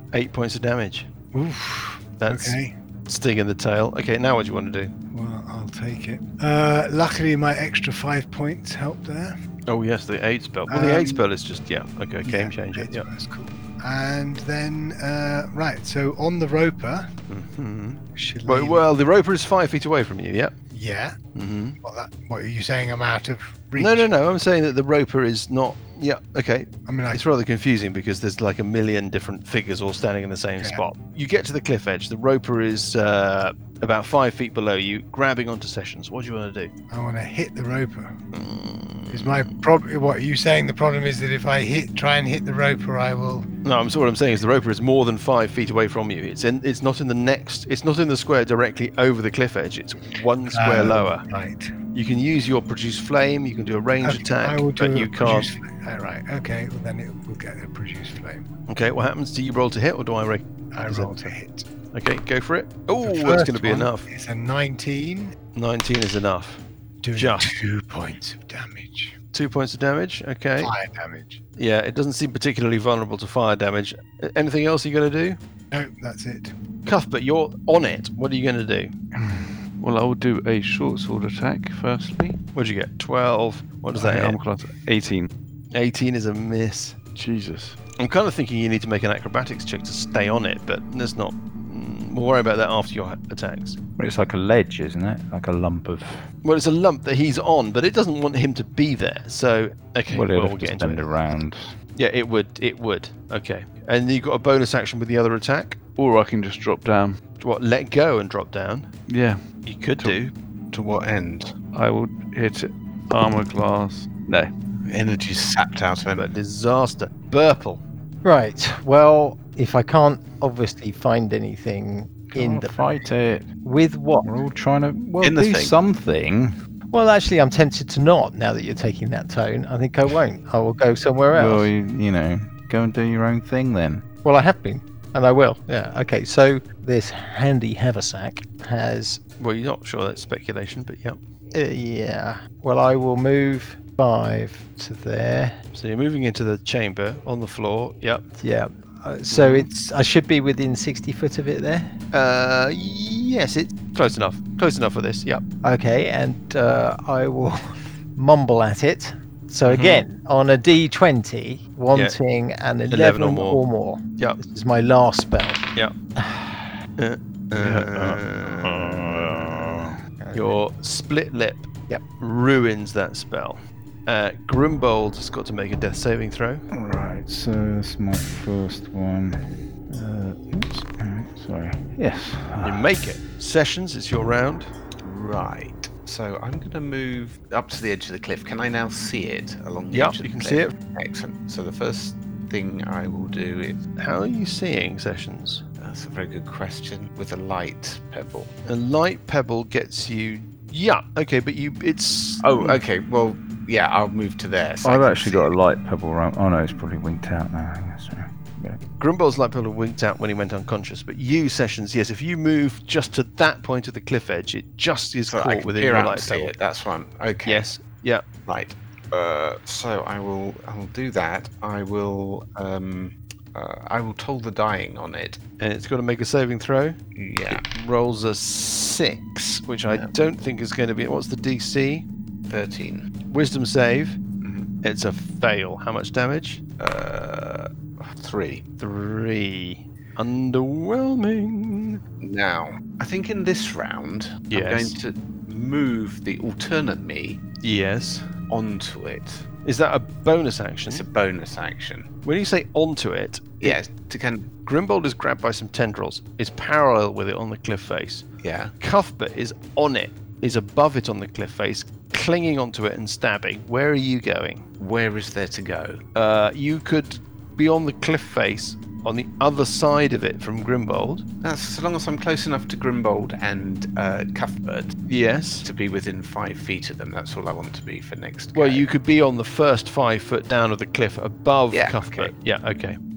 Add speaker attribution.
Speaker 1: eight points of damage.
Speaker 2: Oof.
Speaker 1: That's
Speaker 2: okay.
Speaker 1: sting in the tail. Okay, now what do you want to do?
Speaker 2: Well, I'll take it. Uh, luckily, my extra five points help there.
Speaker 1: Oh, yes, the aid spell. Well, the
Speaker 2: Um,
Speaker 1: aid spell is just, yeah, okay, game changer.
Speaker 2: that's-
Speaker 1: Yeah.
Speaker 2: That's cool. And then, uh, right. So on the roper,
Speaker 1: Mhm.
Speaker 2: Shalane,
Speaker 1: Right, well, the roper is five feet away from you, yeah?
Speaker 2: yeah.
Speaker 1: Mm-hmm.
Speaker 2: Well, that, what are you saying? I'm out of reach.
Speaker 1: No, no, no. I'm saying that the roper is not. Yeah, okay.
Speaker 2: I mean, I,
Speaker 1: It's rather confusing because there's like a million different figures all standing in the same
Speaker 2: Yeah.
Speaker 1: spot. You get to the cliff edge. The roper is uh, about five feet below you, grabbing onto sessions. What do you want to do?
Speaker 2: I want to hit the roper. Is my problem? What are you saying? The problem is that if I hit, try and hit the roper, I will.
Speaker 1: No, I'm so what I'm saying is the roper is more than five feet away from you. It's in. It's not in the next. It's not in the square directly over the cliff edge. It's one square
Speaker 2: Oh,
Speaker 1: lower.
Speaker 2: Right.
Speaker 1: You can use your produce flame. You can do a range
Speaker 2: Okay,
Speaker 1: attack,
Speaker 2: I will do
Speaker 1: but
Speaker 2: a
Speaker 1: you can't.
Speaker 2: produce flame. All right. Okay. Well, then it will get a produce flame.
Speaker 1: Okay, what happens? Do you roll to hit or do I? Re-
Speaker 2: I
Speaker 1: Is it-
Speaker 2: rolled a hit.
Speaker 1: okay, go for it. Oh,
Speaker 2: The
Speaker 1: it's
Speaker 2: first
Speaker 1: going to be
Speaker 2: one
Speaker 1: enough.
Speaker 2: It's a 19,
Speaker 1: 19 is enough.
Speaker 2: doing
Speaker 1: Just.
Speaker 2: two points of damage.
Speaker 1: Two points of damage. Okay.
Speaker 2: Fire damage.
Speaker 1: Yeah, it doesn't seem particularly vulnerable to fire damage. A- Anything else you're going to do?
Speaker 2: No, that's it.
Speaker 1: Cuthbert, you're on it. What are you going to do?
Speaker 3: Well, I will do a short sword attack firstly.
Speaker 1: What'd you get? 12. What does
Speaker 3: My
Speaker 1: that hit?
Speaker 3: armor class 18.
Speaker 1: 18 is a miss.
Speaker 3: Jesus.
Speaker 1: I'm kind of thinking you need to make an acrobatics check to stay on it, but that's not. mm, We'll worry about that after your attacks.
Speaker 4: It's like a ledge, isn't it? Like a lump of.
Speaker 1: Well, it's a lump that he's on, but it doesn't want him to be there. So, okay,
Speaker 4: Well,
Speaker 1: well,
Speaker 4: it'll
Speaker 1: we'll
Speaker 4: have to
Speaker 1: get into
Speaker 4: spend
Speaker 1: it.
Speaker 4: around.
Speaker 1: Yeah, it would. It would. Okay. And you got a bonus action with the other attack.
Speaker 3: Or I can just drop down.
Speaker 1: What? Let go and drop down.
Speaker 3: Yeah.
Speaker 1: You could do.
Speaker 5: To what end?
Speaker 3: I will hit it. Armor class. No.
Speaker 5: Energy sapped out of him.
Speaker 1: But disaster. Burple.
Speaker 6: Right. Well, if I can't obviously find anything in
Speaker 4: Can't
Speaker 6: the
Speaker 4: fight it.
Speaker 6: with what?
Speaker 4: We're all trying to. Well,
Speaker 5: In the
Speaker 4: do
Speaker 5: thing.
Speaker 4: something.
Speaker 6: Well, actually, I'm tempted to not. Now that you're taking that tone, I think I won't. I will go somewhere else.
Speaker 4: Well, you, you know, go and do your own thing then.
Speaker 6: Well, I have been, and I will. Yeah. Okay. So this handy haversack has.
Speaker 1: Well, you're not sure that's speculation, but yeah.
Speaker 6: Uh, yeah. Well, I will move five to there.
Speaker 1: So you're moving into the chamber on the floor. Yep.
Speaker 6: Yeah. Uh, so
Speaker 4: Mm-hmm.
Speaker 6: it's. I should be within sixty foot of it there.
Speaker 1: Uh, yes, it's close enough. Close enough for this. Yep.
Speaker 6: Okay, and uh, I will mumble at it. So
Speaker 1: Mm-hmm.
Speaker 6: again, on a D20, wanting an
Speaker 1: 11
Speaker 6: 11,
Speaker 1: or
Speaker 6: or
Speaker 1: more.
Speaker 6: more.
Speaker 1: Yep.
Speaker 6: This is my last spell.
Speaker 1: Your split lip.
Speaker 6: Yep.
Speaker 1: Ruins that spell. Uh, Grimbold has got to make a death saving throw.
Speaker 4: Alright, so that's my first one. Uh, oops. Alright, sorry. Yes. Ah,
Speaker 1: You
Speaker 5: Ah.
Speaker 1: make it. Sessions, it's your round.
Speaker 5: Right. So I'm going to move up to the edge of the cliff. Can I now see it along the
Speaker 1: Yep,
Speaker 5: edge of
Speaker 1: you
Speaker 5: the
Speaker 1: can
Speaker 5: cliff?
Speaker 1: see it.
Speaker 5: Excellent. So the first thing I will do is
Speaker 1: How are you seeing sessions?
Speaker 5: that's a very good question with a light pebble.
Speaker 1: A light pebble gets you. Yeah. Okay, but you. It's.
Speaker 5: Oh, okay. Well, yeah, I'll move to there. so I
Speaker 4: I've
Speaker 5: can
Speaker 4: actually
Speaker 5: see
Speaker 4: got
Speaker 5: it.
Speaker 4: a light pebble around. Oh no, it's probably winked out now. I guess, yeah.
Speaker 1: Grimbold's light pebble winked out when he went unconscious, but you, Sessions, yes, if you move just to that point of the cliff edge, it just is
Speaker 5: So I
Speaker 1: caught
Speaker 5: can
Speaker 1: within
Speaker 5: peer
Speaker 1: your
Speaker 5: out
Speaker 1: light
Speaker 5: and see
Speaker 1: pebble.
Speaker 5: it. That's one. Okay.
Speaker 1: Yes. Yeah.
Speaker 5: Right. Uh, so I will. I will do that. I will. Um, uh, I will toll the dying on it.
Speaker 1: And it's got to make a saving throw.
Speaker 5: Yeah.
Speaker 1: Rolls a six, which I don't think is going to be. What's the DC?
Speaker 5: Thirteen.
Speaker 1: Wisdom save.
Speaker 5: Mhm.
Speaker 1: It's a fail. How much damage?
Speaker 5: Uh, three.
Speaker 1: Three. Underwhelming.
Speaker 5: Now, I think in this round,
Speaker 1: Yes.
Speaker 5: I'm going to move the alternate me
Speaker 1: Yes.
Speaker 5: onto it.
Speaker 1: Is that a bonus action?
Speaker 5: It's a bonus action.
Speaker 1: When you say onto it,
Speaker 5: Yeah, to kind
Speaker 1: Grimbold is grabbed by some tendrils, is parallel with it on the cliff face.
Speaker 5: yeah.
Speaker 1: Cuthbert is on it, is above it on the cliff face, clinging onto it and stabbing. Where are you going?
Speaker 5: Where is there to go?
Speaker 1: Uh, you could be on the cliff face on the other side of it from Grimbold.
Speaker 5: That's so long as I'm close enough to Grimbold and uh, Cuthbert
Speaker 1: Yes.
Speaker 5: to be within five feet of them. That's all I want to be for next.
Speaker 1: Well,
Speaker 5: go.
Speaker 1: you could be on the first five foot down of the cliff above
Speaker 5: Yeah,
Speaker 1: Cuthbert.
Speaker 5: okay.
Speaker 1: Yeah, okay.